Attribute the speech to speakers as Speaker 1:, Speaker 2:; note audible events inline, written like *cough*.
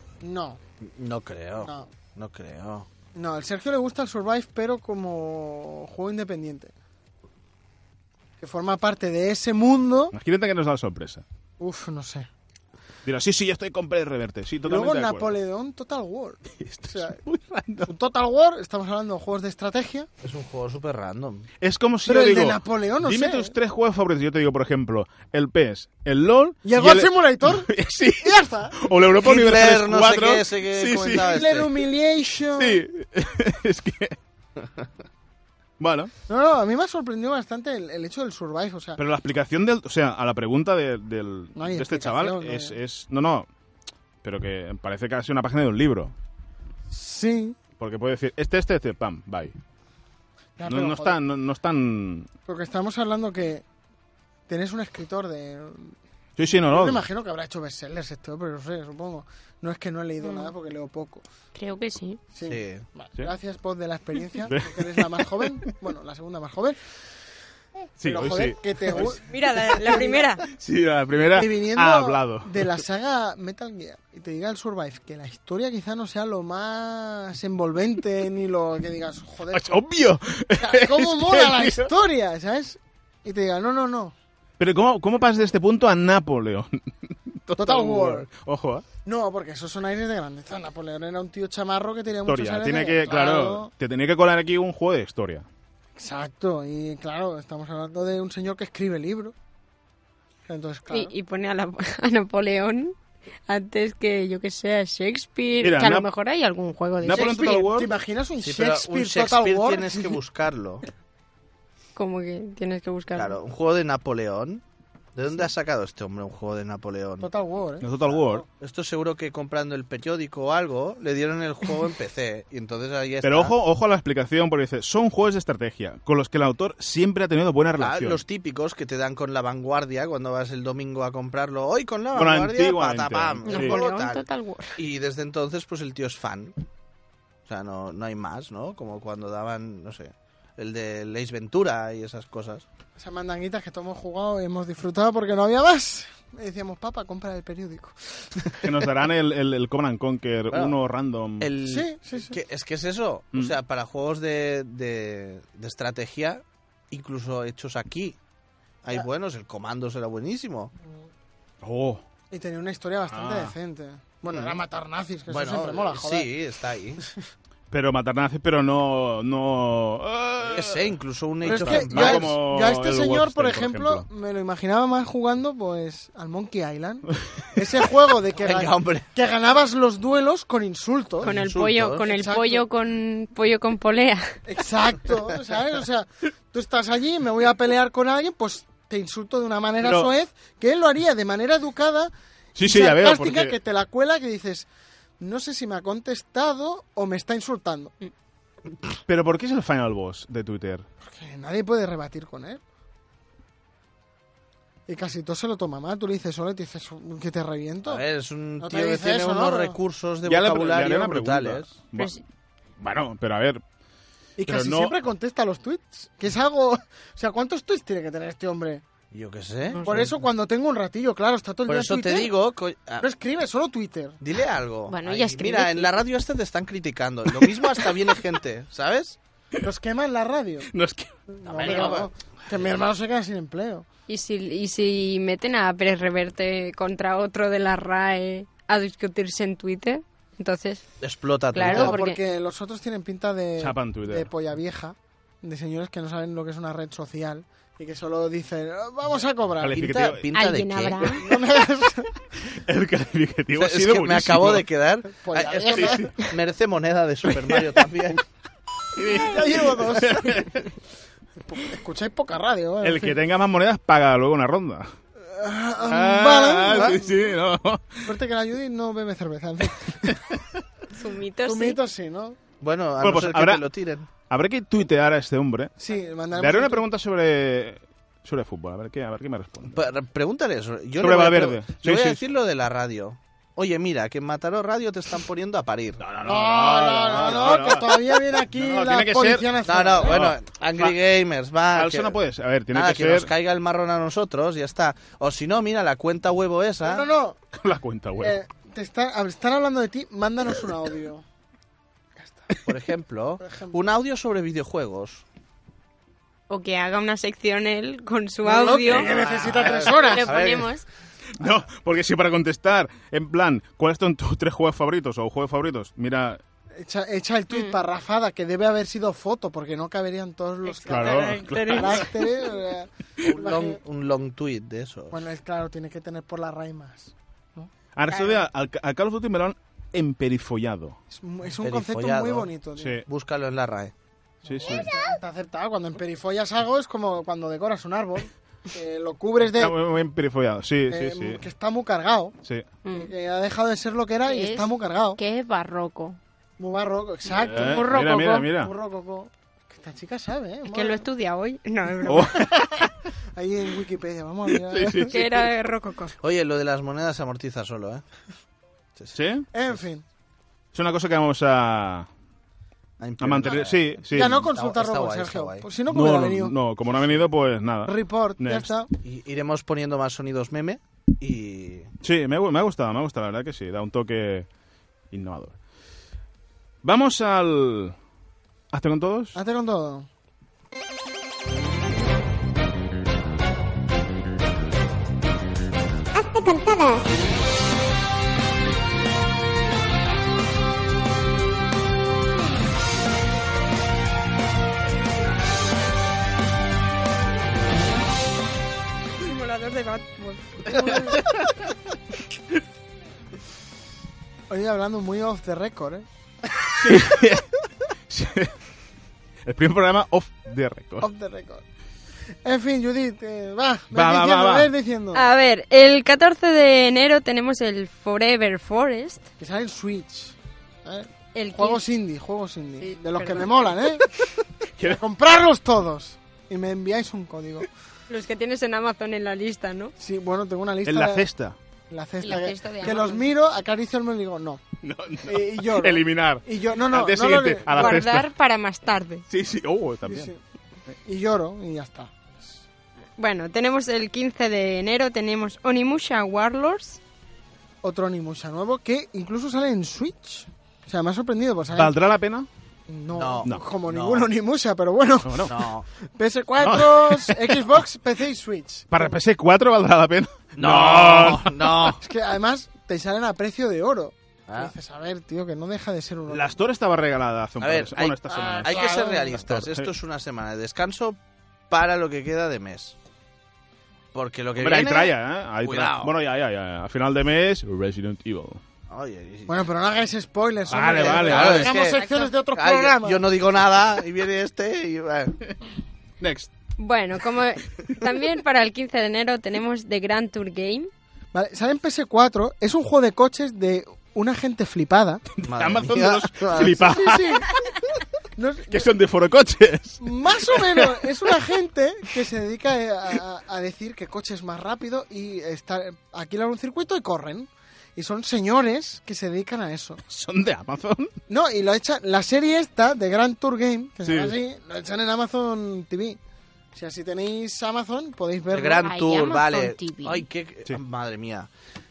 Speaker 1: No,
Speaker 2: No creo. No,
Speaker 1: no.
Speaker 2: creo.
Speaker 1: No, al Sergio le gusta el Survive, pero como juego independiente. Que forma parte de ese mundo.
Speaker 3: Imagínate que nos da la sorpresa.
Speaker 1: Uf, no sé.
Speaker 3: Dirá, sí, sí, yo estoy con Pérez Reverte. Sí, totalmente
Speaker 1: Luego
Speaker 3: de acuerdo.
Speaker 1: Napoleón Total War.
Speaker 3: *laughs* Esto
Speaker 1: o sea,
Speaker 3: es muy random.
Speaker 1: Un Total War, estamos hablando de juegos de estrategia.
Speaker 2: Es un juego súper random.
Speaker 3: Es como si
Speaker 1: Pero
Speaker 3: yo
Speaker 1: el de
Speaker 3: digo,
Speaker 1: Napoleón, no
Speaker 3: dime
Speaker 1: sé.
Speaker 3: tus tres juegos favoritos. Yo te digo, por ejemplo, el PES, el LOL...
Speaker 1: Y el Gold
Speaker 3: *laughs*
Speaker 1: Simulator.
Speaker 3: Sí.
Speaker 1: Y
Speaker 3: *laughs*
Speaker 1: ya está.
Speaker 3: O el Europa
Speaker 2: Hitler,
Speaker 3: Universalis
Speaker 2: no sé
Speaker 3: 4.
Speaker 2: qué, sé qué
Speaker 3: sí, Ah, sí,
Speaker 2: comentaba este.
Speaker 1: Hitler Humiliation.
Speaker 3: Sí, *laughs* es que. *laughs* Bueno,
Speaker 1: No, no, a mí me ha sorprendido bastante el, el hecho del Survive. O sea,
Speaker 3: pero la explicación del. O sea, a la pregunta de, del-
Speaker 1: No hay
Speaker 3: de este
Speaker 1: explicación,
Speaker 3: chaval
Speaker 1: no hay-
Speaker 3: es, es. No, no. Pero que parece casi una página de un libro.
Speaker 1: sí.
Speaker 3: Porque puede decir, este, este, este, pam, bye.
Speaker 1: Ya,
Speaker 3: No,
Speaker 1: Ah, pero
Speaker 3: no
Speaker 1: joder,
Speaker 3: están. No, no están.
Speaker 1: Porque estamos hablando que tenés un escritor de...
Speaker 3: Sí, sí, no,
Speaker 1: Yo
Speaker 3: no.
Speaker 1: me imagino que habrá hecho bestsellers esto, pero no sé, supongo. No es que no he leído nada porque leo poco.
Speaker 4: Creo que sí.
Speaker 1: Sí.
Speaker 2: Sí.
Speaker 1: Vale,
Speaker 3: Mm. Sí.
Speaker 1: Gracias, Pod, de la
Speaker 3: *laughs*
Speaker 1: experiencia, porque eres la más joven. Bueno, la segunda más joven.
Speaker 3: Sí,
Speaker 1: pero,
Speaker 3: hoy
Speaker 1: joder,
Speaker 3: sí.
Speaker 1: que te... gu-
Speaker 4: Mira, la, la primera.
Speaker 3: Sí, a la *laughs* primera
Speaker 1: Y viniendo
Speaker 3: ha hablado.
Speaker 1: de la saga Metal Gear y te diga el Survive que la historia quizá no sea lo más envolvente *laughs* ni lo que digas, joder,
Speaker 3: Es Pues, obvio.
Speaker 1: *laughs* ¿cómo
Speaker 3: *laughs* Es que,
Speaker 1: mola la
Speaker 3: tío.
Speaker 1: historia? ¿Sabes? Y te diga, no, no, no.
Speaker 3: Pero ¿cómo, cómo pasas de este punto a
Speaker 2: *laughs*
Speaker 3: Napoleón?
Speaker 1: Total War.
Speaker 3: Ojo, ¿eh?
Speaker 1: No, porque esos son aires de grandeza. Napoleón era un tío chamarro que tenía muchos
Speaker 3: Historia.
Speaker 1: aires
Speaker 3: Tiene
Speaker 1: de-
Speaker 3: que, claro, te tenía que colar aquí un juego de historia.
Speaker 1: Exacto, y claro, estamos hablando de un señor que escribe libros. Entonces, claro.
Speaker 4: Y, y pone a, la- a Napoleón antes que, yo que sé, a Shakespeare.
Speaker 3: Mira,
Speaker 4: que a lo
Speaker 3: Nap-
Speaker 4: mejor hay algún juego de
Speaker 3: Napoleón
Speaker 4: Shakespeare.
Speaker 3: Total War.
Speaker 1: ¿Te imaginas un
Speaker 2: Sí, pero
Speaker 1: Shakespeare,
Speaker 2: un Shakespeare
Speaker 1: Total War?
Speaker 2: tienes
Speaker 1: *laughs*
Speaker 2: que buscarlo.
Speaker 4: Como que tienes que buscar.
Speaker 2: Claro, un juego de Napoleón. ¿De dónde ha sacado este hombre un juego de Napoleón?
Speaker 1: Total War, ¿eh?
Speaker 3: No Total War.
Speaker 2: Esto seguro que comprando el periódico o algo, le dieron el juego en PC. Y entonces ahí está.
Speaker 3: Pero ojo, ojo a la explicación, porque dice, son juegos de estrategia, con los que el autor siempre ha tenido buena
Speaker 2: Ah,
Speaker 3: relación.
Speaker 2: los típicos que te dan con la vanguardia cuando vas el domingo a comprarlo. Hoy con la
Speaker 3: Bueno,
Speaker 2: vanguardia,
Speaker 3: antiguamente,
Speaker 2: patapam, el
Speaker 3: sí.
Speaker 2: juego
Speaker 4: Napoleón
Speaker 2: tal.
Speaker 4: Total War.
Speaker 2: Y desde entonces, pues el tío es fan. O sea, no, no hay más, ¿no? Como cuando daban, no sé, el de Leis Ventura y esas cosas.
Speaker 1: Esas mandanguitas que todos hemos jugado y hemos disfrutado porque no había más. Y decíamos, papá, compra el periódico.
Speaker 3: *laughs* Que nos darán el, el, el Command and Conquer,
Speaker 2: Claro.
Speaker 3: uno random.
Speaker 2: El,
Speaker 1: Sí, sí, sí.
Speaker 2: que- es que es eso.
Speaker 3: Mm.
Speaker 2: O sea, para juegos de, de, de estrategia, incluso hechos aquí, hay buenos. El comando será buenísimo.
Speaker 3: Oh,
Speaker 1: Y tenía una historia bastante
Speaker 3: Ah.
Speaker 1: decente. Bueno,
Speaker 2: Mm.
Speaker 1: era matar nazis, que
Speaker 2: bueno,
Speaker 1: eso siempre mola, joder.
Speaker 2: sí, está
Speaker 1: *laughs*
Speaker 2: ahí.
Speaker 3: pero matar nazis, pero no... no ah.
Speaker 2: Yo qué sé, incluso un
Speaker 1: Pero es
Speaker 2: hecho
Speaker 1: que
Speaker 3: Trump,
Speaker 1: yo,
Speaker 3: ¿no?
Speaker 1: a-
Speaker 3: Como
Speaker 1: yo a este
Speaker 3: el
Speaker 1: señor,
Speaker 3: Wolfenstein,
Speaker 1: por
Speaker 3: por
Speaker 1: ejemplo,
Speaker 3: ejemplo.
Speaker 1: me lo imaginaba más jugando pues al Monkey Island. Ese juego de que,
Speaker 2: Venga,
Speaker 1: ga-
Speaker 2: hombre.
Speaker 1: que ganabas los duelos con insultos.
Speaker 4: Con el
Speaker 2: insultos,
Speaker 4: pollo, con el
Speaker 1: exacto.
Speaker 4: pollo con pollo con polea.
Speaker 1: Exacto, ¿sabes? O sea, tú estás allí, me voy a pelear con alguien, pues te insulto de una manera
Speaker 3: Pero-
Speaker 1: soez, que él lo haría de manera educada
Speaker 3: Sí, sí, ya veo,
Speaker 1: sarcástica
Speaker 3: porque...
Speaker 1: que te la cuela que dices, no sé si me ha contestado o me está insultando.
Speaker 3: Pero ¿por qué es el final boss de Twitter?
Speaker 1: Porque nadie puede rebatir con él. Y casi todo se lo toma mal. Tú le dices solo y te dices que te reviento.
Speaker 2: A ver, es un
Speaker 1: No te
Speaker 2: tío que
Speaker 1: dice
Speaker 2: tiene
Speaker 1: eso, ¿no?
Speaker 2: unos
Speaker 1: Pero-
Speaker 2: recursos de
Speaker 3: Ya le- le haré
Speaker 2: Este vocabulario
Speaker 3: una pregunta.
Speaker 2: brutales.
Speaker 3: Bu-
Speaker 4: Pues-
Speaker 3: Bueno, pero a ver,
Speaker 1: y
Speaker 3: pero
Speaker 1: casi
Speaker 3: no-
Speaker 1: siempre contesta los tweets. Que es algo. O sea, ¿cuántos tweets tiene que tener este hombre?
Speaker 2: Yo qué sé.
Speaker 1: Por eso, cuando tengo un ratillo, claro, está todo el
Speaker 2: Por
Speaker 1: día en
Speaker 2: eso te
Speaker 1: Twitter.
Speaker 2: digo, co- ah,
Speaker 1: No escribe, solo Twitter.
Speaker 2: dile algo.
Speaker 4: Bueno,
Speaker 2: Ahí,
Speaker 4: ya escribe,
Speaker 2: Mira,
Speaker 4: sí.
Speaker 2: en la radio esta te están criticando. Lo mismo hasta viene gente, ¿sabes?
Speaker 1: Nos queman la radio.
Speaker 3: No es que...
Speaker 1: No,
Speaker 2: hombre,
Speaker 1: pero
Speaker 2: no.
Speaker 1: no, que mi hermano se queda sin empleo.
Speaker 4: ¿Y si, y si meten a Pérez Reverte contra otro de la RAE a discutirse en Twitter, entonces
Speaker 2: Explota
Speaker 4: Claro,
Speaker 1: No,
Speaker 2: Twitter.
Speaker 1: porque...
Speaker 4: porque-
Speaker 1: los otros tienen pinta
Speaker 2: Eh,
Speaker 1: de,
Speaker 3: Chapan Twitter.
Speaker 1: de polla vieja, de señores que no saben lo que es una red social y que solo dicen, "Ah, vamos a cobrar.
Speaker 3: Vale.
Speaker 2: Pinta, pinta de
Speaker 4: alguien
Speaker 2: qué.
Speaker 4: habrá.
Speaker 1: No me hagas-
Speaker 3: El calificativo
Speaker 2: O sea,
Speaker 3: ha
Speaker 2: es
Speaker 3: sido
Speaker 2: que me
Speaker 3: buenísimo.
Speaker 2: acabo de quedar.
Speaker 1: Pues ya
Speaker 2: Ah, esto merece moneda de Super Mario también.
Speaker 1: ya
Speaker 3: *laughs*
Speaker 1: llevo dos. *laughs* Escucháis poca radio. ¿eh? En
Speaker 3: El
Speaker 1: fin.
Speaker 3: que tenga más monedas paga luego una ronda.
Speaker 1: Ah,
Speaker 3: Ah,
Speaker 1: vale.
Speaker 3: sí, sí, no.
Speaker 1: Suerte que la Judith no bebe cerveza. En fin,
Speaker 4: Zumitos,
Speaker 1: tu mito sí, ¿no?
Speaker 2: Bueno, a
Speaker 3: Bueno,
Speaker 2: no
Speaker 3: pues
Speaker 2: ser
Speaker 3: habrá-
Speaker 2: que te lo tiren.
Speaker 3: Habrá que tuitear a este hombre.
Speaker 1: Sí, mandaremos...
Speaker 3: Le haré una
Speaker 1: otro-
Speaker 3: pregunta sobre, sobre fútbol, a ver qué, a ver qué me responde.
Speaker 2: Pa- Pues, Pregúntale eso.
Speaker 3: Sobre
Speaker 2: Yo le voy a,
Speaker 3: Valverde.
Speaker 2: pre-
Speaker 3: Sí,
Speaker 2: le voy
Speaker 3: sí,
Speaker 2: a decir lo de la radio. Oye, mira, que en Mataró Radio te están poniendo a parir. No,
Speaker 1: No, no, no, no, que todavía viene aquí
Speaker 3: No, no,
Speaker 1: la
Speaker 3: tiene que
Speaker 1: Policía
Speaker 3: ser-
Speaker 2: no,
Speaker 1: Nacional.
Speaker 2: bueno,
Speaker 3: No.
Speaker 2: Angry Gamers, va.
Speaker 3: Falso
Speaker 2: Ah, que-
Speaker 3: no puedes. A ver, tiene
Speaker 2: nada,
Speaker 3: que
Speaker 2: que,
Speaker 3: ser
Speaker 2: nos caiga el marrón a nosotros, ya está. O si no, mira, la cuenta huevo esa.
Speaker 1: No, no,
Speaker 3: *laughs* la cuenta
Speaker 1: no.
Speaker 3: web.
Speaker 1: Eh, te está- a- están hablando de ti, mándanos un audio.
Speaker 2: Por, ejemplo,
Speaker 1: Por ejemplo.
Speaker 2: un audio sobre videojuegos.
Speaker 4: o que haga una sección él con su
Speaker 1: No, no,
Speaker 4: audio.
Speaker 1: que- que necesita tres horas.
Speaker 4: Le
Speaker 2: A ver.
Speaker 4: ponemos.
Speaker 3: No, porque si para contestar, en plan, ¿cuáles son tus tres juegos favoritos o juegos favoritos? Mira,
Speaker 1: Echa, echa el
Speaker 3: Mm.
Speaker 1: tuit parrafada, que debe haber sido foto, porque no caberían todos los
Speaker 3: Claro,
Speaker 4: caracteres.
Speaker 1: caracteres. o sea,
Speaker 2: *laughs* Un
Speaker 1: imagi-
Speaker 2: long, un long tweet de eso.
Speaker 1: Bueno, es claro, tiene que tener por la raíz más.
Speaker 3: ahora se ve al, al Call of Duty me lo han emperifollado.
Speaker 1: Es, mu- es un concepto
Speaker 2: Perifollado.
Speaker 1: muy bonito. tío.
Speaker 2: Búscalo en la RAE.
Speaker 3: sí, sí.
Speaker 1: Está aceptado. Cuando emperifollas algo es como cuando decoras un árbol. que lo cubres de...
Speaker 3: Está muy, muy emperifollado, sí, sí,
Speaker 1: eh,
Speaker 3: sí. Eh,
Speaker 1: Que está muy cargado.
Speaker 3: sí.
Speaker 4: Mm.
Speaker 1: Que ha dejado de ser lo que era y
Speaker 4: Es-
Speaker 1: está muy cargado.
Speaker 4: Que es barroco.
Speaker 1: Muy barroco, exacto.
Speaker 3: Eh,
Speaker 4: burro
Speaker 3: mira, mira,
Speaker 4: coco,
Speaker 3: mira.
Speaker 1: Muy rococó. Que esta chica sabe, ¿eh?
Speaker 4: Es
Speaker 1: Vamos
Speaker 4: que
Speaker 1: a-
Speaker 4: lo estudia hoy. No, es broma.
Speaker 3: Oh,
Speaker 1: Ahí en Wikipedia, vamos a
Speaker 3: *laughs*
Speaker 1: mirar.
Speaker 3: sí, sí, sí.
Speaker 4: Que era rococo.
Speaker 2: Oye, lo de las monedas se amortiza solo, ¿eh?
Speaker 3: ¿Sí?
Speaker 1: En fin,
Speaker 3: Es una cosa que vamos a, a mantener. Sí, sí.
Speaker 1: ya no consultar
Speaker 2: Está- está
Speaker 1: Robo,
Speaker 2: guay, está
Speaker 1: Sergio.
Speaker 2: guay.
Speaker 1: Pues si no, como
Speaker 3: no,
Speaker 1: ha
Speaker 3: no,
Speaker 1: venido.
Speaker 3: no, como no ha venido, pues nada.
Speaker 1: Report, ya
Speaker 3: Next.
Speaker 1: está.
Speaker 2: I- Iremos poniendo más sonidos meme y...
Speaker 3: Sí, me, ha gu- me ha gustado, me ha gustado, la verdad que sí, da un toque innovador. Vamos al... ¿Hazte con todos?
Speaker 1: Hazte con todo.
Speaker 4: Simulador de Batman.
Speaker 1: Hoy hablando muy off the record, ¿eh?
Speaker 3: Sí. El primer programa off the record.
Speaker 1: Off the record. En fin, Judith, eh, va, ven
Speaker 3: Va, va,
Speaker 1: diciendo,
Speaker 3: va, va.
Speaker 1: ven diciendo.
Speaker 4: A ver, el 14 de enero tenemos el Forever Forest.
Speaker 1: Que sale el Switch. ¿eh?
Speaker 4: El
Speaker 1: Juegos indie, juegos indie.
Speaker 4: Sí,
Speaker 1: de los que
Speaker 4: perdón.
Speaker 1: me molan,
Speaker 4: *laughs*
Speaker 1: ¿eh?
Speaker 3: ¿Quieres?
Speaker 1: Comprarlos todos. Y me enviáis un código.
Speaker 4: 15, Los que tienes en Amazon en la lista, ¿no?
Speaker 1: Sí, bueno, tengo una lista.
Speaker 3: En la
Speaker 1: de-
Speaker 3: cesta.
Speaker 1: La cesta.
Speaker 4: La
Speaker 1: que-
Speaker 4: cesta de
Speaker 1: que
Speaker 4: Amazon.
Speaker 1: los miro, acaricio el móvil y digo, no. Y, y lloro.
Speaker 3: Eliminar.
Speaker 1: Y yo, no, no,
Speaker 3: Al día
Speaker 1: no lo
Speaker 3: siguiente,
Speaker 1: le-
Speaker 3: a la
Speaker 4: Guardar
Speaker 3: cesta.
Speaker 4: para más tarde.
Speaker 3: Sí, sí, oh,
Speaker 1: Sí,
Speaker 3: también.
Speaker 1: sí. Y lloro y ya está.
Speaker 4: Bueno, tenemos el 15 de enero, tenemos Onimusha Warlords.
Speaker 1: Otro Onimusha nuevo que incluso sale en Switch. O sea, me ha sorprendido. Pues sale...
Speaker 3: ¿Valdrá la pena?
Speaker 1: No,
Speaker 2: No,
Speaker 3: no,
Speaker 1: como
Speaker 2: no.
Speaker 1: ninguno Onimusha, pero bueno.
Speaker 3: No, no.
Speaker 2: No,
Speaker 1: PS4, *laughs* Xbox, PC y Switch.
Speaker 3: ¿Para PS4 valdrá la pena?
Speaker 2: no,
Speaker 1: *laughs*
Speaker 2: no.
Speaker 1: Es que además te salen a precio de oro.
Speaker 2: Ah.
Speaker 1: Y Dices, a ver, tío, que no deja de ser un oro.
Speaker 3: La Store estaba regalada hace un
Speaker 2: A
Speaker 3: par de
Speaker 2: ver,
Speaker 3: se-
Speaker 2: hay,
Speaker 3: Bueno, esta semana.
Speaker 2: hay que ser realistas. Esto es una semana de descanso para lo que queda de mes. Porque lo que
Speaker 3: Hombre, hay
Speaker 2: viene...
Speaker 3: traya, ¿eh? Hay traya.
Speaker 2: Cuidado.
Speaker 3: Bueno, ya, ya, ya. A final de mes, Resident Evil.
Speaker 2: Oye, y-
Speaker 1: Bueno, pero no hagáis spoilers.
Speaker 3: Vale,
Speaker 1: hombre, que
Speaker 3: vale,
Speaker 1: dejamos
Speaker 3: vale.
Speaker 1: Hagamos
Speaker 2: Es que-
Speaker 1: secciones de otros
Speaker 2: Ay, yo-
Speaker 1: programas.
Speaker 2: yo no digo nada y viene este y... bueno.
Speaker 3: Next.
Speaker 4: Bueno, *laughs* como también para el 15 de enero tenemos The Grand Tour Game.
Speaker 1: Vale, sale en PS4. Es un juego de coches de una
Speaker 3: *laughs*
Speaker 1: gente flipada.
Speaker 2: *laughs* Madre
Speaker 3: Amazon
Speaker 2: mía.
Speaker 3: de los flipados.
Speaker 1: *laughs* No es-
Speaker 3: Que son de
Speaker 1: *laughs*
Speaker 3: forocoches.
Speaker 1: Más o menos, es una gente que se dedica eh, a, a- a decir que coche es más rápido y está, alquilan un circuito y corren. Y son señores que se dedican a eso.
Speaker 3: Son de Amazon.
Speaker 1: No, y lo echan, la serie esta de Grand Tour Game, que se llama
Speaker 3: Sí.
Speaker 1: así, lo echan en Amazon TV. O sea, si tenéis Amazon podéis
Speaker 2: El
Speaker 1: verlo.
Speaker 2: Gran
Speaker 4: Ay,
Speaker 2: Tour,
Speaker 4: Amazon
Speaker 2: vale.
Speaker 4: TV.
Speaker 2: Ay, qué...
Speaker 3: Sí.
Speaker 2: Madre mía.